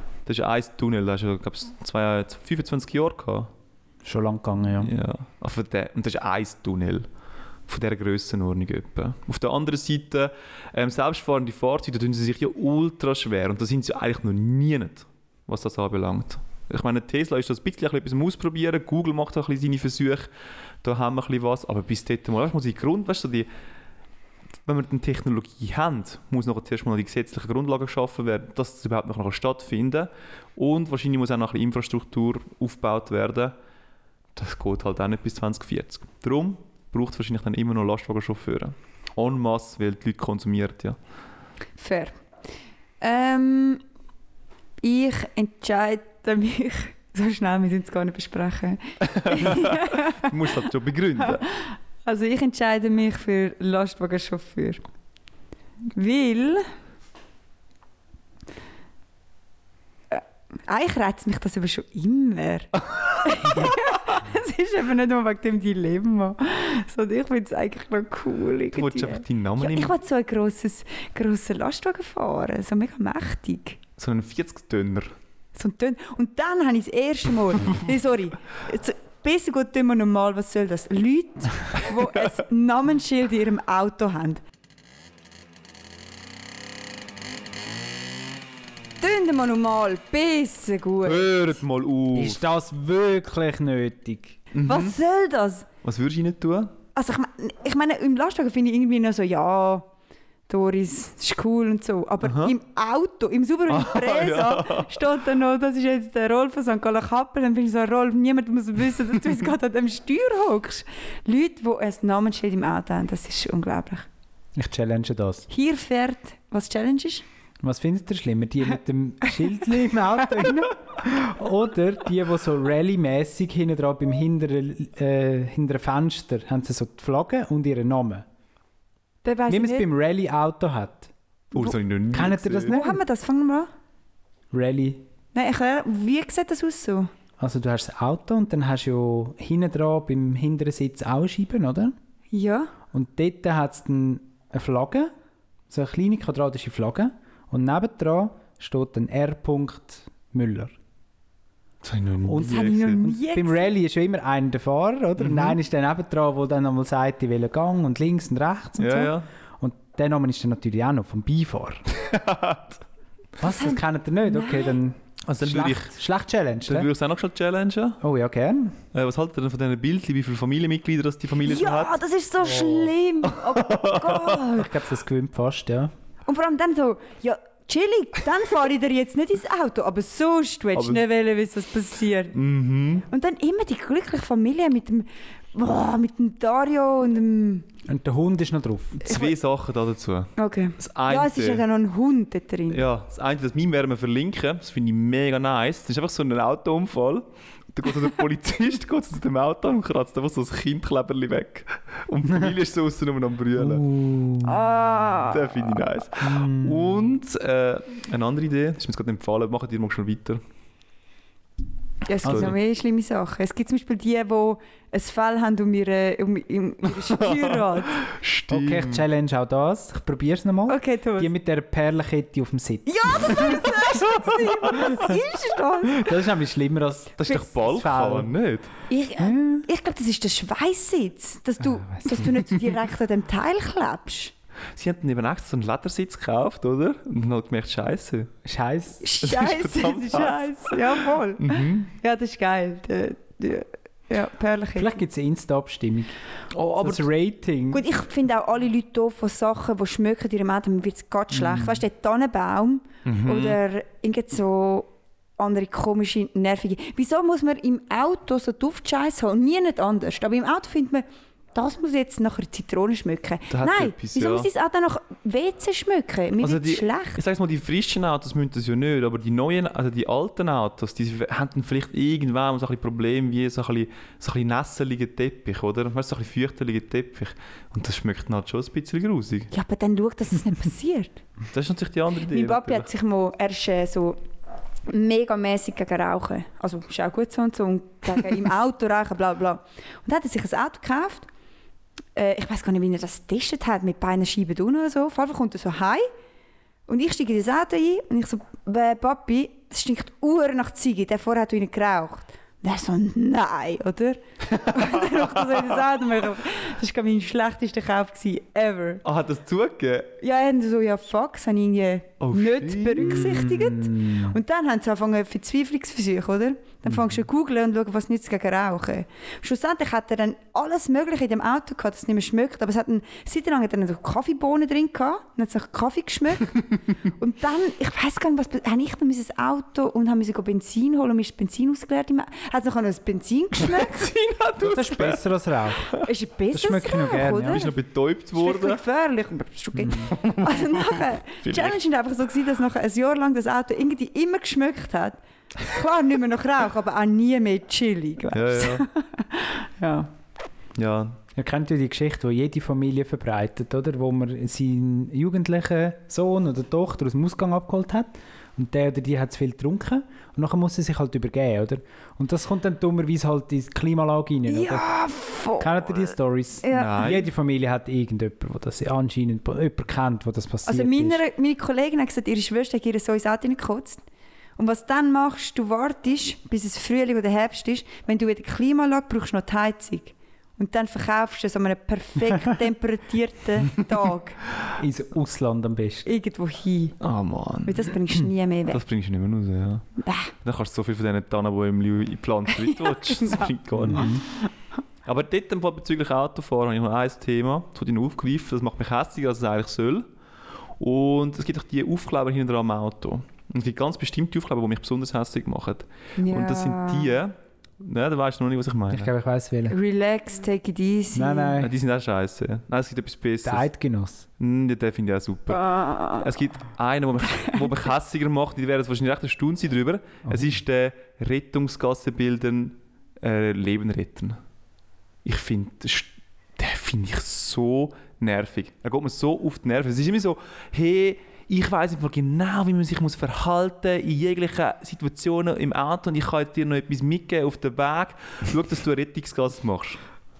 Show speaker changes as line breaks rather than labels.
Das ist ein Tunnel, da hast du, glaube ich, zwei- 25 Jahre gehabt.
Schon lang gegangen, ja.
Ja. Ah, von der, und das ist ein Tunnel. Von dieser Grössenordnung etwa. Auf der anderen Seite, ähm, selbstfahrende Fahrzeuge, da tun sie sich ja ultra schwer. Und da sind sie eigentlich noch nie, nicht, was das anbelangt. Ich meine, Tesla ist das ein bisschen etwas am Ausprobieren. Google macht auch ein bisschen seine Versuche. Da haben wir ein bisschen was. Aber bis dort mal, weißt, muss die Grund, weißt du, die, wenn wir die Technologie haben, muss noch zuerst mal die gesetzliche Grundlage geschaffen werden, dass das überhaupt noch stattfinden kann. Und wahrscheinlich muss auch noch ein bisschen Infrastruktur aufgebaut werden das geht halt auch nicht bis 2040. Darum braucht es wahrscheinlich dann immer noch Lastwagenchauffeure. En masse, weil die Leute konsumieren, ja.
Fair. Ähm, ich entscheide mich. So schnell, wir sind es gar nicht besprechen.
Du musst halt das schon begründen.
Also ich entscheide mich für Lastwagenchauffeur. Weil... Äh, Eigentlich reizt mich das aber schon immer. Es ist eben nicht nur wegen dem Dilemma, sondern ich finde es eigentlich noch cool.
Du willst einfach
irgendwie.
deinen Namen
Ja,
nehmen.
ich will so einen grossen Lastwagen fahren, so mega mächtig.
So einen 40-Döner.
So ein Tön. Und dann habe ich das erste Mal. nee, sorry. Jetzt, besser gut tun wir normal, was soll das? Leute, die ein Namensschild in ihrem Auto haben. Tun wir normal, besser gut.
Hört mal auf!
Ist das wirklich nötig?
Was soll das?
Was würdest du nicht tun?
Also ich, mein, ich meine, im Lastwagen finde ich irgendwie noch so, ja, Doris, das ist cool und so. Aber
Aha.
im Auto, im Subaru Impreza, steht da noch, das ist jetzt der Rolf von St. Gallen Kappel. Dann bin ich so, Rolf, niemand muss wissen, dass du jetzt gerade an dem Steuer hockst. Leute, die ein Namensschild im Auto haben, das ist unglaublich.
Ich challenge das.
Hier fährt, was die Challenge ist?
Was findet ihr schlimmer? Die mit dem Schild im Auto rein? Oder die, die so rallye-mässig hinten dran beim hinteren, äh, hinteren Fenster haben sie so die Flagge und ihren Namen.
Der weiss
Wie
ich
man es
nicht.
beim Rallye-Auto hat.
Oh, das habe ich noch nie
Kennt ihr das
gesehen.
nicht?
Wo haben wir das? Fangen wir an.
Rallye.
Nein, erklär, wie sieht das aus so?
Also du hast das Auto und dann hast du ja hinten dran beim hinteren Sitz auch Scheiben, oder?
Ja.
Und dort hat es dann eine Flagge, so eine kleine quadratische Flagge. Und nebendran steht ein R. Müller.
Das habe ich noch nie
Und
Das habe ich noch
gesehen.
nie
Beim Rallye ist ja immer einer der Fahrer, oder? Und einer ist dann nebendran, der dann einmal sagt, ich will einen Gang und links und rechts und so.
Ja, ja.
Und der Name ist dann natürlich auch noch vom Beifahrer. Was? Das kennt ihr nicht? Okay, dann.
Also dann
schlecht,
würde ich
schlecht Challenge,
dann würde
ne?
ich es auch noch schnell challengen.
Oh ja, gern.
Äh, was haltet ihr denn von diesen Bildchen? Wie viele Familienmitglieder das die Familie schon
Ja,
hat?
das ist so schlimm. Oh Gott.
Ich glaube, das gewinnt fast, ja.
Und vor allem dann so, ja, chillig, dann fahre ich dir jetzt nicht ins Auto, aber sonst willst du
Aber-
nicht wollen, wissen, was passiert.
Mhm.
Und dann immer die glückliche Familie mit dem, boah, mit dem Dario und dem...
Und der Hund ist noch drauf.
Zwei Sachen da dazu.
Okay.
Das eine.
Ja, es ist ja dann noch ein Hund da drin.
Ja, das eine, das Meme werden wir verlinken. Das finde ich mega nice. Das ist einfach so ein Autounfall. Da geht so der Polizist geht so zu dem Auto und kratzt einfach so das Kindkleberli weg. Und die Familie ist so außen nur noch am Brüllen.
Uh,
Ah.
Das finde ich nice. Mm. Und äh, eine andere Idee, das ist mir jetzt gerade empfohlen, machen die mal schon weiter.
Ja, es gibt
Also.
noch mehr schlimme Sachen. Es gibt zum Beispiel die, die ein Fell haben um ihre, um, um, ihre Steuerrad.
Stimmt.
Okay, ich challenge auch das. Ich probiere es nochmal.
Okay, Thomas.
Die mit der Perlenkette auf dem Sitz.
Ja, das war das Erste. gewesen. Was ist das?
Das ist nämlich schlimmer als
Das ist doch Balkan, nicht?
Ich, äh, ich glaube, das ist der Schweißsitz, dass du,
Ah, weiss
dass du nicht so direkt an dem Teil klebst.
Sie haben eben extra so einen Ledersitz gekauft, oder? Und dann hat gemerkt, scheiße.
Scheiße.
Scheiße, das
verdammt Mhm.
ist
heiß.
scheiße. Ja, voll. Ja, das ist geil. Der- der- Ja, Perlenkette.
Vielleicht gibt es eine Insta-Abstimmung.
Oh,
Aber das Rating.
Gut, ich finde auch alle Leute doof von Sachen, die schmecken, die Mädchen wird es
Mhm.
ganz schlecht. Weißt du, der Tannenbaum oder irgend so andere komische, nervige. Wieso muss man im Auto so Duftscheiß haben und nie nicht anders? Aber im Auto findet man, das muss jetzt nachher Zitrone schmecken.
Da hat
Nein,
etwas,
wieso
ja.
muss es auch dann nach WC schmecken? Mir
Also
wird's
die-
schlecht.
Ich sag's mal, die frischen Autos müssen das ja nicht, aber die neuen, also die alten Autos, die haben dann vielleicht irgendwann so ein bisschen Problem wie so ein bisschen, so ein bisschen nässeliger Teppich, oder? Weißt du, so ein bisschen fürchterlicher Teppich. Und das schmeckt dann halt schon ein bisschen grusig.
Ja, aber dann schau, dass das nicht passiert.
Das ist natürlich die andere Idee.
Mein Papi hat
natürlich.
sich mal erst äh, so megamäßig gegen Rauchen. Also ist auch gut so und so. Und gegen im Auto rauchen, bla bla. Und dann hat er sich ein Auto gekauft. Äh, ich weiß gar nicht, wie er das getestet hat, mit beiden Scheiben unten oder so. Auf jeden Fall kommt er so heim. Und ich steige in das Auto ein und ich so, «Bä, Papi, es stinkt uhr nach Ziege, der vorher hat ihn geraucht. Und er so, nein, oder? und dann macht er so in das Auto. und ich so, Das war gerade mein schlechtester Kauf gewesen, ever.
Ah, hat das zugegeben?
Ja, haben sie so, ja, fuck, das habe ich irgendwie
Oh,
nicht
shit.
berücksichtigt. Und dann haben sie angefangen, Verzweiflungsversuche, oder?
Mhm.
Dann fängst du an zu googeln und schauen, was nützt gegen Rauchen. Schlussendlich hat er dann alles Mögliche in dem Auto gehabt, das nicht mehr schmeckt. Aber es hat einen, seit lang hat er dann so Kaffeebohnen drin gehabt, dann hat es nach Kaffee geschmeckt. und dann, ich weiß gar nicht, was, habe ich dann mein Auto und haben müssen Benzin holen und mir ist Benzin ausgeleert. im Au- Hat es nachher noch das Benzin geschmeckt?
Das ist besser als Rauch.
ist ein besseres
schmecke ich noch
Rauch,
gerne, ja.
oder?
Ist noch betäubt
Das Ah. ist
worden?
wirklich gefährlich, aber das ist okay. Also nachher, die Challenge war einfach so, gewesen, dass nachher ein Jahr lang das Auto irgendwie immer geschmeckt hat. Klar, nicht mehr nach Rauch, aber auch nie mehr chillig. weißt du?
Ja, ja.
Ja.
ja.
Ihr kennt ja die Geschichte, die jede Familie verbreitet, oder? Wo man seinen jugendlichen Sohn oder Tochter aus dem Ausgang abgeholt hat. Und der oder die hat zu viel getrunken. Und nachher muss sie sich halt übergeben, oder? Und das kommt dann dummerweise halt ins Klimalage rein, oder?
Ja, voll.
Kennt ihr die Stories?
Ja.
Nein.
Jede Familie hat irgendjemanden, wo das anscheinend jemand kennt, wo das passiert
Also
ist.
meine, meine Kollegin hat gesagt, ihre Schwester hat ihr so ins Auto gekotzt. Und was du dann machst, du wartest, bis es Frühling oder Herbst ist. Wenn du wieder Klimaanlage brauchst, du noch die Heizung. Und dann verkaufst du es an einem perfekt temperatierten Tag
Ins Ausland am besten.
irgendwo hin.
Oh Mann.
Weil das bringst du nie mehr weg.
Das bringst du nicht mehr raus, ja.
Bäh.
Dann kannst du so viel von diesen Tannenbäumen pflanzen, wie du willst. Das bringt gar nichts.
Mhm.
Aber dort im Fall bezüglich Autofahren habe ich noch ein Thema, das ich noch aufgegriffen das macht mich hässiger, als es eigentlich soll. Und es gibt auch die Aufkleber hinten dran am Auto. Und es gibt ganz bestimmte Aufkleber, die mich besonders hässig machen. Und das sind die, ne, da weißt du noch nicht, was ich meine.
Ich glaube, ich weiß welchen.
Relax, take it easy.
Nein,
Äh,
nein.
die sind auch scheiße. Nein, es gibt etwas
Der
Besseres.
Eidgenoss.
Mm, ja, den finde ich auch super.
Ah.
Es gibt einen, der mich, wo mich hässiger macht, die werden wahrscheinlich recht erstaunt sein drüber. Es ist der Rettungsgassenbildern äh, Leben retten. Ich finde, den finde ich so nervig. Er geht mir so auf die Nerven. Es ist immer so, hey, ich weiß genau, wie man sich muss verhalten in jeglichen Situationen im Auto und ich kann dir noch etwas mitgeben auf den Weg. Schau, dass du eine Rettungsgasse machst.